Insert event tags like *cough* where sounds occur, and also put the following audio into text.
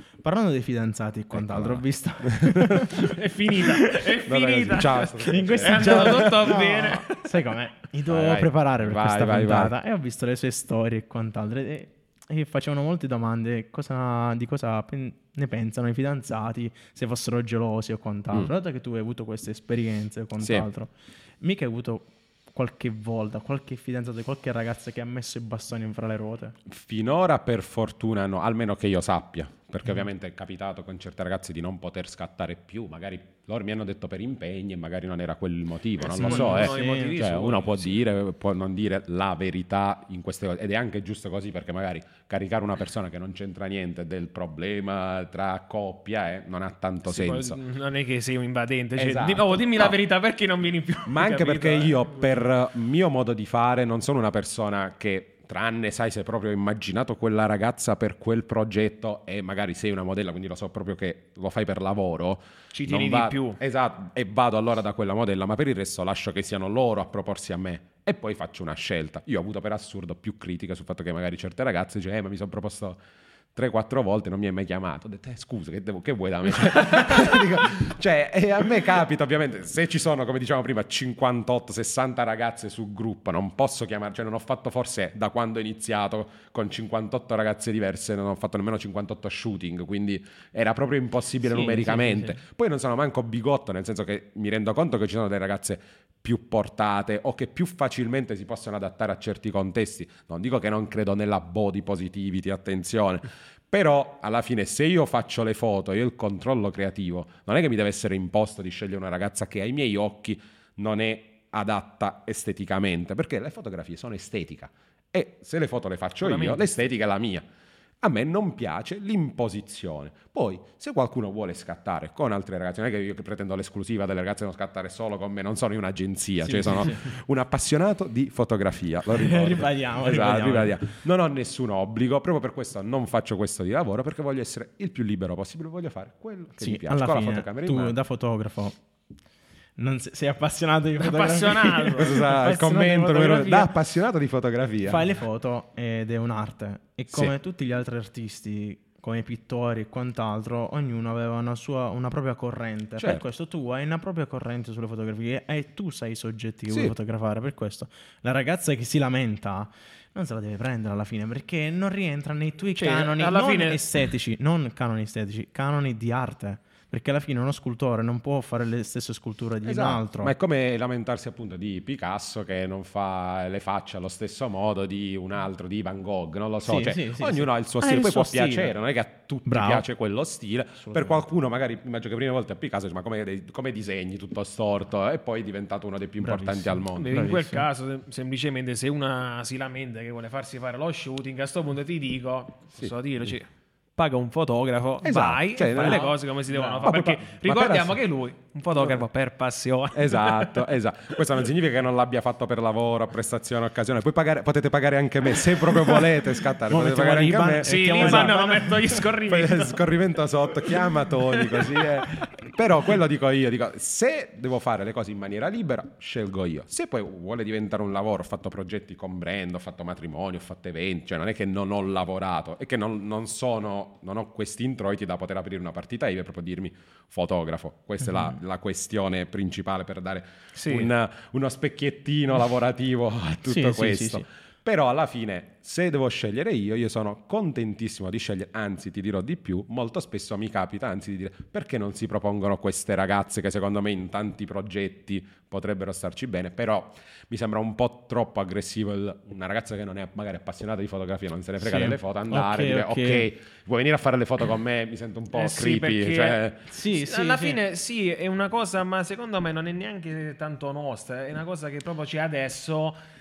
Parlando dei fidanzati e quant'altro, ecco, ho visto... *laughs* è finita, è finita. Ciao, in questi giorni tutto no. bene. Sai com'è? Mi dovevo vai, preparare per vai, questa vai, puntata e ho visto le sue storie e quant'altro e, e facevano molte domande cosa, di cosa pen- ne pensano i fidanzati, se fossero gelosi o quant'altro. Mm. Dato che tu hai avuto queste esperienze o quant'altro, mica hai avuto qualche volta, qualche fidanzato, qualche ragazza che ha messo i bastoni fra le ruote? Finora per fortuna no, almeno che io sappia perché mm. ovviamente è capitato con certe ragazze di non poter scattare più, magari loro mi hanno detto per impegni e magari non era quello il motivo, eh non sì, lo so, eh. sì. cioè, uno può sì. dire, può non dire la verità in queste cose ed è anche giusto così perché magari caricare una persona che non c'entra niente del problema tra coppia eh, non ha tanto senso. non è che sei un invadente, cioè, esatto. oh, dimmi no. la verità perché non vieni più. Ma anche *laughs* capito? perché io per mio modo di fare non sono una persona che tranne sai se proprio ho immaginato quella ragazza per quel progetto e magari sei una modella, quindi lo so proprio che lo fai per lavoro. Ci tieni va- di più. Esatto, e vado allora da quella modella, ma per il resto lascio che siano loro a proporsi a me e poi faccio una scelta. Io ho avuto per assurdo più critiche sul fatto che magari certe ragazze dicono, eh ma mi sono proposto 3-4 volte non mi hai mai chiamato. Ho detto, eh, scusa, che, devo, che, vuoi da me? *laughs* *laughs* Dico, cioè, e a me capita, ovviamente, se ci sono, come dicevamo prima, 58-60 ragazze sul gruppo, non posso chiamare, cioè non ho fatto forse da quando ho iniziato con 58 ragazze diverse, non ho fatto nemmeno 58 shooting, quindi era proprio impossibile sì, numericamente. Sì, sì, Poi non sono manco bigotto, nel senso che mi rendo conto che ci sono delle ragazze più portate o che più facilmente si possono adattare a certi contesti. Non dico che non credo nella body positivity, attenzione, però alla fine se io faccio le foto e ho il controllo creativo, non è che mi deve essere imposto di scegliere una ragazza che ai miei occhi non è adatta esteticamente, perché le fotografie sono estetica e se le foto le faccio io, l'estetica è la mia. A me non piace l'imposizione. Poi, se qualcuno vuole scattare con altre ragazze, non è che io che pretendo l'esclusiva delle ragazze non scattare solo con me, non sono in un'agenzia, sì, cioè sono sì. un appassionato di fotografia. Lo *laughs* ribadiamo, esatto, ribadiamo. Non ho nessun obbligo, proprio per questo non faccio questo di lavoro, perché voglio essere il più libero possibile, voglio fare quello che mi piace. Alla fine, tu da fotografo non sei, sei appassionato di fotografia. Appassionato. *laughs* Sarà il commento da appassionato di fotografia. Fai le foto ed è un'arte. E come sì. tutti gli altri artisti, come pittori e quant'altro, ognuno aveva una, sua, una propria corrente. Certo. Per questo tu hai una propria corrente sulle fotografie e tu sai i soggetti che sì. vuoi fotografare. Per questo la ragazza che si lamenta non se la deve prendere alla fine perché non rientra nei tuoi cioè, canoni non fine... estetici, non canoni estetici, canoni di arte perché alla fine uno scultore non può fare le stesse sculture di esatto. un altro. Ma è come lamentarsi appunto di Picasso che non fa le facce allo stesso modo di un altro, di Van Gogh, non lo so, sì, cioè, sì, sì, ognuno ha il suo stile, il poi suo può stile. piacere, non è che a tutti Bravo. piace quello stile, per qualcuno magari immagino che prima volte a Picasso ma come, come, disegni tutto storto e poi è diventato uno dei più importanti Bravissimo. al mondo. Beh, in quel caso semplicemente se una si lamenta che vuole farsi fare lo shooting, a questo punto ti dico, posso dirci paga un fotografo, esatto, vai cioè, e fai no, le cose come si devono no, fare. Perché ma, ricordiamo per che lui, un fotografo per passione. *laughs* Esatto, esatto. Questo non significa che non l'abbia fatto per lavoro, prestazione, occasione. Poi pagare, potete pagare anche me, se proprio volete scattare, *laughs* potete pagare anche a me. Sì, l'Iban lo metto gli scorrimento. *laughs* scorrimento sotto, chiama Tony, così è. Però quello dico io, dico, se devo fare le cose in maniera libera, scelgo io. Se poi vuole diventare un lavoro, ho fatto progetti con brand, ho fatto matrimoni, ho fatto eventi, cioè non è che non ho lavorato, è che non, non sono non ho questi introiti da poter aprire una partita IVA e proprio dirmi fotografo. Questa mm-hmm. è la, mhm. la, questione principale per dare sì. un, uno specchiettino lavorativo a tutto sì, questo. Sì, Però alla fine, se devo scegliere io, io sono contentissimo di scegliere, anzi ti dirò di più, molto spesso mi capita anzi di dire perché non si propongono queste ragazze che secondo me in tanti progetti potrebbero starci bene, però mi sembra un po' troppo aggressivo il, una ragazza che non è magari appassionata di fotografia, non se ne frega sì. delle foto, andare, okay, dire okay. ok, vuoi venire a fare le foto con me, mi sento un po' eh creepy. Sì, cioè... sì, sì, alla fine sì, è una cosa, ma secondo me non è neanche tanto nostra, è una cosa che proprio c'è adesso